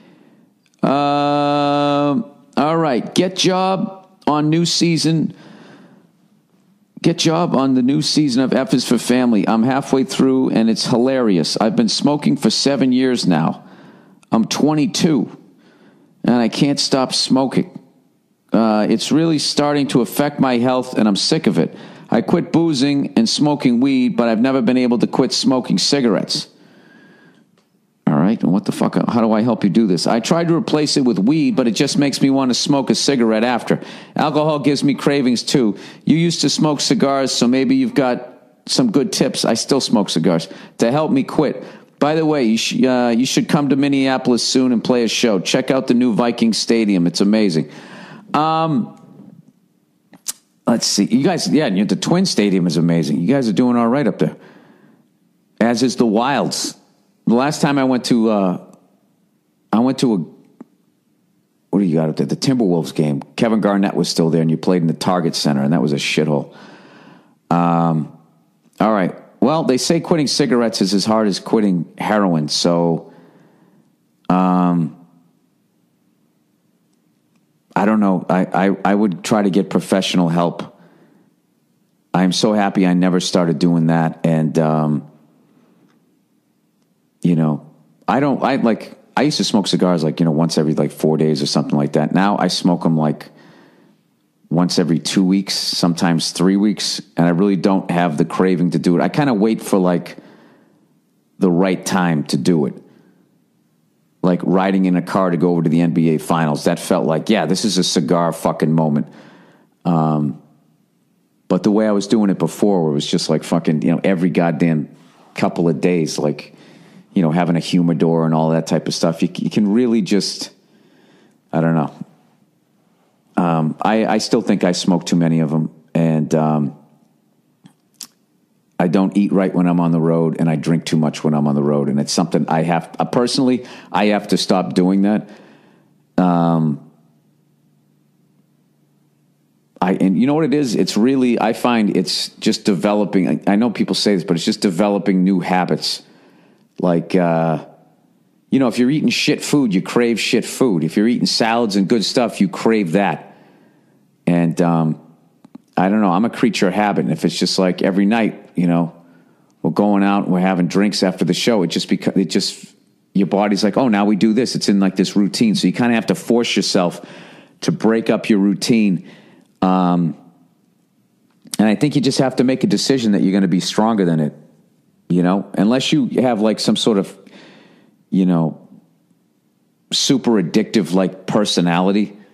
Um, all right. Get job on new season. Get job on the new season of F is for Family. I'm halfway through and it's hilarious. I've been smoking for seven years now. I'm 22 and I can't stop smoking. Uh, it's really starting to affect my health and I'm sick of it. I quit boozing and smoking weed, but I've never been able to quit smoking cigarettes. Right, and what the fuck? How do I help you do this? I tried to replace it with weed, but it just makes me want to smoke a cigarette after. Alcohol gives me cravings too. You used to smoke cigars, so maybe you've got some good tips. I still smoke cigars to help me quit. By the way, you, sh- uh, you should come to Minneapolis soon and play a show. Check out the new Viking Stadium; it's amazing. Um, let's see, you guys. Yeah, the Twin Stadium is amazing. You guys are doing all right up there, as is the Wilds the last time I went to, uh, I went to a, what do you got up there? The Timberwolves game. Kevin Garnett was still there, and you played in the Target Center, and that was a shithole. Um, all right. Well, they say quitting cigarettes is as hard as quitting heroin. So, um, I don't know. I, I, I would try to get professional help. I'm so happy I never started doing that. And, um, you know, I don't, I like, I used to smoke cigars like, you know, once every like four days or something like that. Now I smoke them like once every two weeks, sometimes three weeks. And I really don't have the craving to do it. I kind of wait for like the right time to do it. Like riding in a car to go over to the NBA finals. That felt like, yeah, this is a cigar fucking moment. Um, but the way I was doing it before, it was just like fucking, you know, every goddamn couple of days, like, you know, having a humidor and all that type of stuff. You, you can really just, I don't know. Um, I, I still think I smoke too many of them, and um, I don't eat right when I'm on the road, and I drink too much when I'm on the road, and it's something I have uh, personally. I have to stop doing that. Um, I and you know what it is? It's really I find it's just developing. I, I know people say this, but it's just developing new habits like, uh, you know, if you're eating shit food, you crave shit food. If you're eating salads and good stuff, you crave that. And um, I don't know, I'm a creature of habit. And if it's just like every night, you know, we're going out and we're having drinks after the show, it just becomes, it just, your body's like, oh, now we do this. It's in like this routine. So you kind of have to force yourself to break up your routine. Um, and I think you just have to make a decision that you're going to be stronger than it you know, unless you have like some sort of, you know, super addictive like personality,